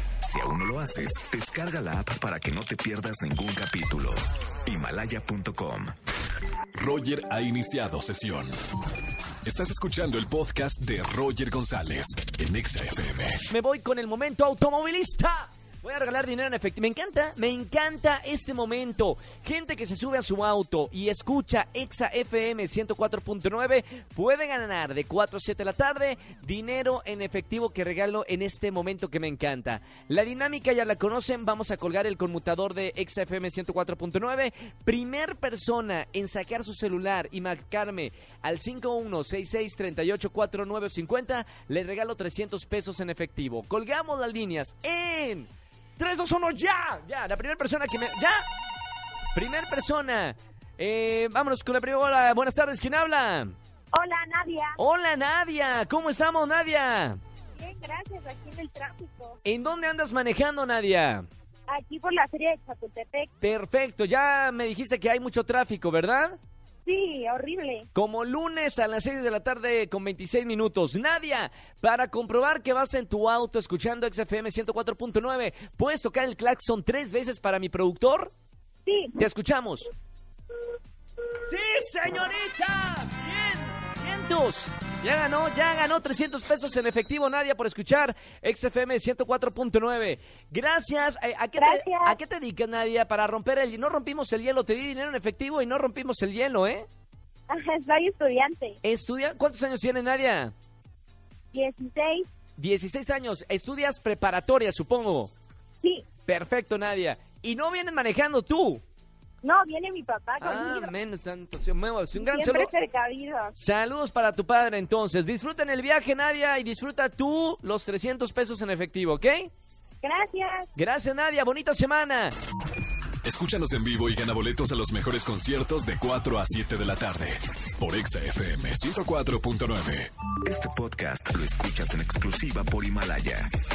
Si aún no lo haces, descarga la app para que no te pierdas ningún capítulo. Himalaya.com. Roger ha iniciado sesión. Estás escuchando el podcast de Roger González en Exa FM. Me voy con el momento automovilista. Voy a regalar dinero en efectivo. Me encanta, me encanta este momento. Gente que se sube a su auto y escucha Exa FM 104.9 puede ganar de 4 a 7 de la tarde dinero en efectivo que regalo en este momento que me encanta. La dinámica ya la conocen. Vamos a colgar el conmutador de Exa FM 104.9. Primer persona en sacar su celular y marcarme al 5166384950 le regalo 300 pesos en efectivo. Colgamos las líneas en 3, 2, 1, ya. Ya, la primera persona que me... Ya. Primer persona. Eh, vámonos con la primera. Hola, buenas tardes. ¿Quién habla? Hola, Nadia. Hola Nadia. ¿Cómo estamos Nadia? Bien, gracias. Aquí en el tráfico. ¿En dónde andas manejando Nadia? Aquí por la feria de Chapultepec. Perfecto. Ya me dijiste que hay mucho tráfico, ¿verdad? Sí, horrible. Como lunes a las 6 de la tarde con 26 minutos. Nadia, para comprobar que vas en tu auto escuchando XFM 104.9, ¿puedes tocar el claxon tres veces para mi productor? Sí, Te escuchamos. ¡Sí, señorita! ¡Bien! ¡500! Ya ganó, ya ganó 300 pesos en efectivo, Nadia, por escuchar XFM 104.9. Gracias. Eh, ¿A qué, Te, Gracias. ¿A qué te dedicas, Nadia? Para romper el... No rompimos el hielo, te di dinero en efectivo y no rompimos el hielo, ¿eh? soy estudiante. Estudia... ¿Cuántos años tienes, Nadia? 16. 16 años. Estudias preparatoria, supongo. Sí. Perfecto, Nadia. Y no vienes manejando tú. No, viene mi papá Ah, conmigo. menos santo. Dios mío. Un gran Siempre saludo. precavido. Saludos para tu padre entonces. Disfruten el viaje, Nadia, y disfruta tú los 300 pesos en efectivo, ¿ok? Gracias. Gracias, Nadia. Bonita semana. Escúchanos en vivo y gana boletos a los mejores conciertos de 4 a 7 de la tarde por Exa FM 104.9. Este podcast lo escuchas en exclusiva por Himalaya.